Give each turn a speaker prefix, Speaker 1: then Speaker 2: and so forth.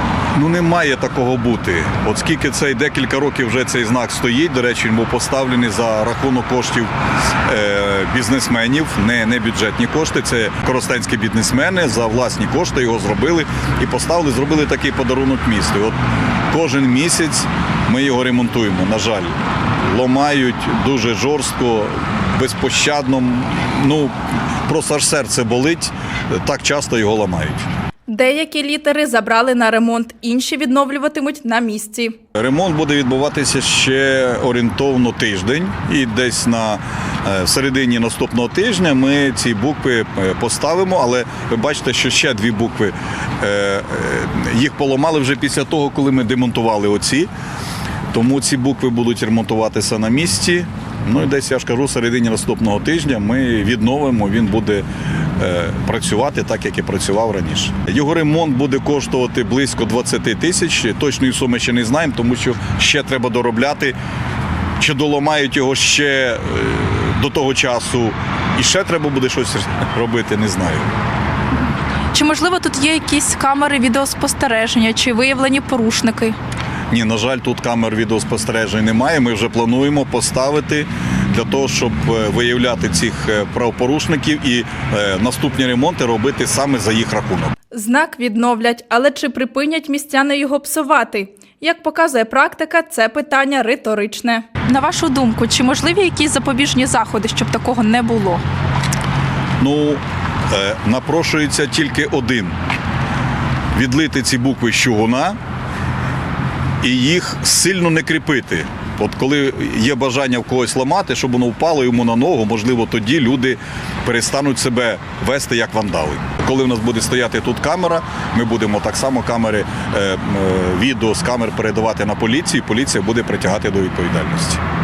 Speaker 1: ну не має такого бути. От скільки цей декілька років вже цей знак стоїть. До речі, він був поставлений за рахунок коштів е, бізнесменів, не, не бюджетні кошти. Це коростенські бізнесмени за власні кошти його зробили і поставили, зробили такий подарунок місту. От кожен місяць ми його ремонтуємо. На жаль, ломають дуже жорстко, безпощадно. Ну просто аж серце болить. Так часто його ламають.
Speaker 2: Деякі літери забрали на ремонт, інші відновлюватимуть на місці.
Speaker 1: Ремонт буде відбуватися ще орієнтовно тиждень, і десь на е, середині наступного тижня ми ці букви е, поставимо. Але ви бачите, що ще дві букви е, їх поламали вже після того, коли ми демонтували оці. Тому ці букви будуть ремонтуватися на місці. Ну і десь я ж кажу, середині наступного тижня ми відновимо. Він буде е, працювати так, як і працював раніше. Його ремонт буде коштувати близько 20 тисяч. Точної суми ще не знаємо, тому що ще треба доробляти. Чи доламають його ще е, до того часу, і ще треба буде щось робити, не знаю.
Speaker 2: Чи можливо тут є якісь камери відеоспостереження чи виявлені порушники?
Speaker 1: Ні, на жаль, тут камер відеоспостережень немає. Ми вже плануємо поставити для того, щоб е, виявляти цих е, правопорушників і е, наступні ремонти робити саме за їх рахунок.
Speaker 2: Знак відновлять, але чи припинять містяни його псувати? Як показує практика, це питання риторичне. На вашу думку, чи можливі якісь запобіжні заходи, щоб такого не було?
Speaker 1: Ну, напрошується тільки один: відлити ці букви з чугуна і їх сильно не кріпити. От коли є бажання в когось ламати, щоб воно впало йому на ногу, можливо, тоді люди перестануть себе вести як вандали. Коли в нас буде стояти тут камера, ми будемо так само камери, е, е, відео з камер передавати на поліцію, поліція буде притягати до відповідальності.